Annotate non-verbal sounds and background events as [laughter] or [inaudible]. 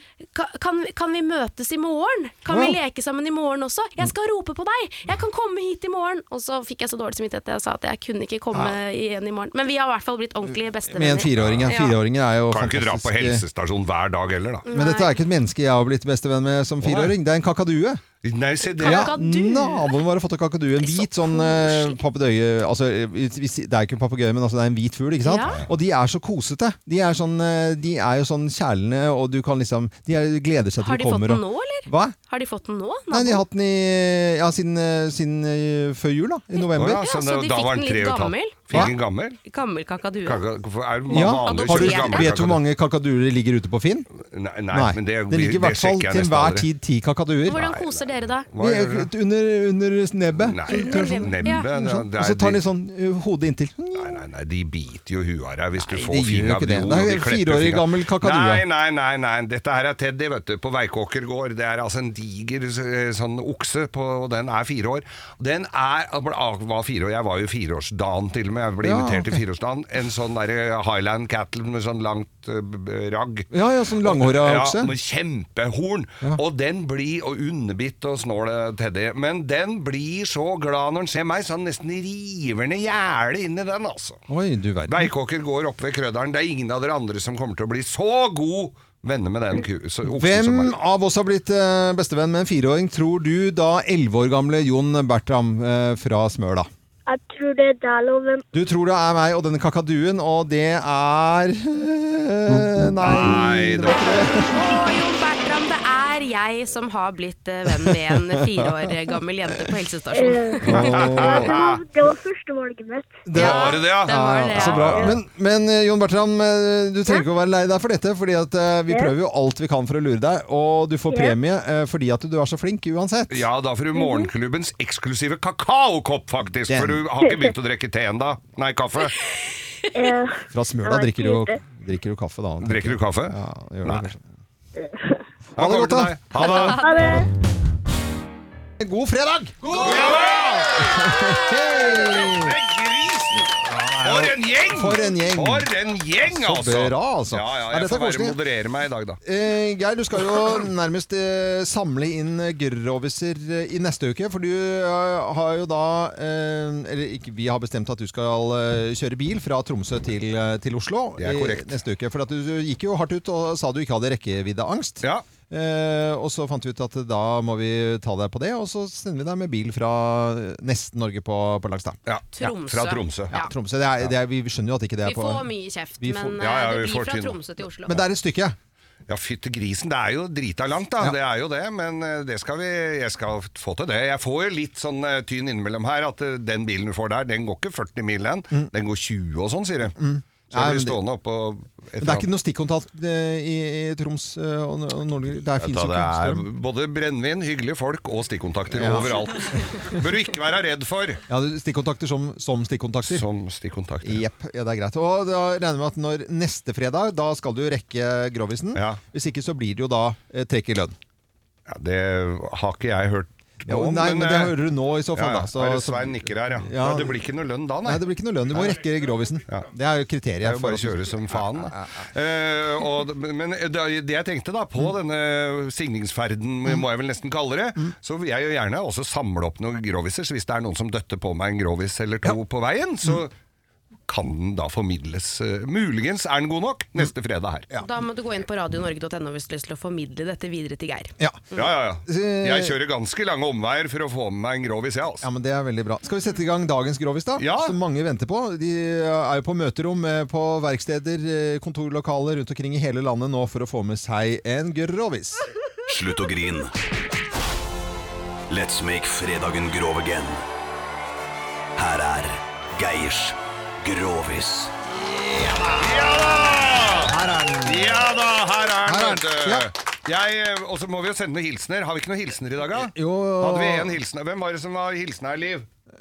Ka, kan, kan vi møtes i morgen? Kan vi Ja. leke sammen i morgen også? Jeg skal rope på deg! Jeg kan komme hit i morgen! Og så fikk jeg så dårlig samvittighet at jeg sa at jeg kunne ikke komme igjen i morgen. Men vi har i hvert fall blitt ordentlige bestevenner. Med en fireåring. Ja. Ja. Fireåringer er jo Kan ikke dra på fantastiske- helsestasjon hver dag heller, da. Men dette er ikke et menneske jeg har blitt bestevenn med som fireåring. Det er en kakadue. Nei, se det. Ja, Kakadue? naboen vår har fått en kakadue. En hvit sånn eh, papegøye altså, eh, vi si- Det er ikke en papegøye, men altså, det er en hvit fugl. ikke sant? Ja. Og de er så kosete. De er, sånn, eh, de er jo sånn kjælende, og du kan liksom De er, gleder seg til Har du de fått kommer. den og- nå, eller? Hva? Har de fått den nå? Nei, de har hatt den i, ja, siden, eh, siden eh, før jul, da. I november. Å ja, så Ja, så da- de da fikk var den den litt tre og et halvt. gammel? Fikk den gammel? Gammel kakadue. Kaka- hvorfor Er man Ja. vanlig å Har du, kjøpe gammel vet du kakadu? hvor mange kakaduer ligger ute på Finn? Nei, nei, men det, ligger i hvert fall sjekker jeg til nesten enhver aldri. tid ti kakaduer. Hvordan koser dere da? Vi er Under, under nebbet. Nei, Sånn. nebbet, Ja. det er- det er- Og så tar de sånn ø, hodet inntil. Nei, nei, de biter jo huet av deg hvis du Nei, får de gjør fingeren ikke det. Jo, Det de er en klepper fingeren. fireårig gammel kakadue. Nei, nei, nei, nei. Dette her er Teddy, vet du, på Veikåker gård. Det er altså en diger eh, sånn okse, på, og den er fire år. Den er ah, var fire år. Jeg var jo fireårsdagen til og med. Jeg ble Ja, invitert ok. til fireårsdagen. En sånn der eh, Highland Cattle med sånn langt eh, b- b- ragg. Ja, ja, sånn langhåra okse. Ja, med kjempehorn. Og den blir og underbitt og snål eh, Teddy. Men den blir så glad når den ser meg, så han nesten river ned gjerdet inn i den, altså. Oi, du verden. Veikåker går opp ved Krøderen. Det er ingen av dere andre som kommer til å bli så god venner med den ku... Så, oksen som Hvem er- av oss har blitt ø, bestevenn med en fireåring, tror du da elleve år gamle Jon Bertram ø, fra Smøla? Jeg tror det er deg, Loven. Du tror det er meg og denne kakaduen, og det er ø, Nei. det var ikke det. Og Jon Bertram, det er jeg som har blitt eh, venn med en fire år gammel jente på helsestasjonen. Ja, det, var, det var førstevalget mitt. Det var det, ja. så bra. Men, men eh, Jon Bertram, eh, du trenger ikke å være lei deg for dette, fordi at eh, vi Ja. prøver jo alt vi kan for å lure deg, og du får Ja. premie eh, fordi at du er så flink uansett. Ja, da får du morgenklubbens eksklusive kakaokopp, faktisk. For Den. du har ikke begynt å drikke te ennå. Nei, kaffe. Fra Smøla Ja, drikker du, jo- lite. drikker du kaffe, da. Drikker du kaffe? Ja, gjør det. [laughs] kanskje. Ha det godt, da. Ha det. Ha det. God fredag! For en gjeng! For en gjeng. For en gjeng, Så altså! bra, altså. Ja, ja, Er jeg dette får være koselig? moderere meg i dag, da. Eh, Geir, du skal jo nærmest eh, samle inn eh, groviser eh, i neste uke, for du eh, har jo da eh, Eller ikke, vi har bestemt at du skal eh, kjøre bil fra Tromsø til, eh, til Oslo Det er eh, korrekt. neste uke. For at du gikk jo hardt ut og sa du ikke hadde rekkeviddeangst. Eh, og så fant vi ut at da må vi ta deg på det, og så sender vi deg med bil fra eh, nesten Norge på, på langs, da. Ja, Tromsø. fra Tromsø. Ja, Tromsø. Det er, det er, vi skjønner jo at ikke det er Vi på får mye kjeft, Vi får- men Ja, ja, eh, det vi får blir fra tynn. Tromsø til Oslo. Men det er et stykke. Ja, fytte grisen. Det er jo drita langt, da. Det er jo det. Men eh, det skal vi Jeg skal få til det. Jeg får jo litt sånn eh, tyn innimellom her at eh, den bilen du får der, den går ikke 40 mil den. Den går 20 og sånn, sier de. Mm. Så Nei, blir du men det- stående oppå Men det er ikke noe stikkontakt eh, i, i Troms eh, og, og Nord-Norge? Det er fin Vet du, det er sykkelstrøm? både brennevin, hyggelige folk og stikkontakter Ja. overalt. Bør du ikke være redd for. Ja, du- stikkontakter som, som stikkontakter? Som stikkontakter. Jepp, ja, det er greit. Og da regner jeg med at når neste fredag, da skal du rekke Grovisen. Hvis ikke så blir det jo da eh, trekk i lønn. Ja, det har ikke jeg hørt hørt Ja, nå. nei, men det eh, hører du nå i så fall, ja, da, så- bare så- Svein nikker her, ja. ja. Ja. Det blir ikke noe lønn da, Nei, det blir ikke noe lønn. Du må rekke grovisen. Det er jo kriteriet. Det er jo for bare å at du kjøre som faen. Da. Eh, og, men det, det jeg tenkte da, på denne signingsferden, må jeg vel nesten kalle det, så vil jeg jo gjerne også samle opp noen groviser. Så hvis det er noen som døtter på meg en grovis eller to på veien, så kan den da formidles. Eh, Muligens er den god nok neste fredag her. Da må du gå inn på radionorge.no hvis du har lyst til å formidle dette videre til Geir. Ja. Ja, ja, Jeg kjører ganske lange omveier for å få med meg en grovis, jeg, altså. Ja, men Det er veldig bra. Skal vi sette i gang dagens Grovis, da? Ja. Som mange venter på. De eh, er jo på møterom, eh, på verksteder, eh, kontorlokaler rundt omkring i hele landet nå for å få med seg en Grovis. Slutt å grin. Let's make fredagen grov again. Her er Geirs Grovis. Her er den. Ja da, her er Her er den. den, vet du. ja. Jeg, eh, og så må vi jo sende noen hilsener. Har vi ikke noen hilsener i dag, da? Hadde vi en hilsen? Hvem var det som var hilsen her, Liv?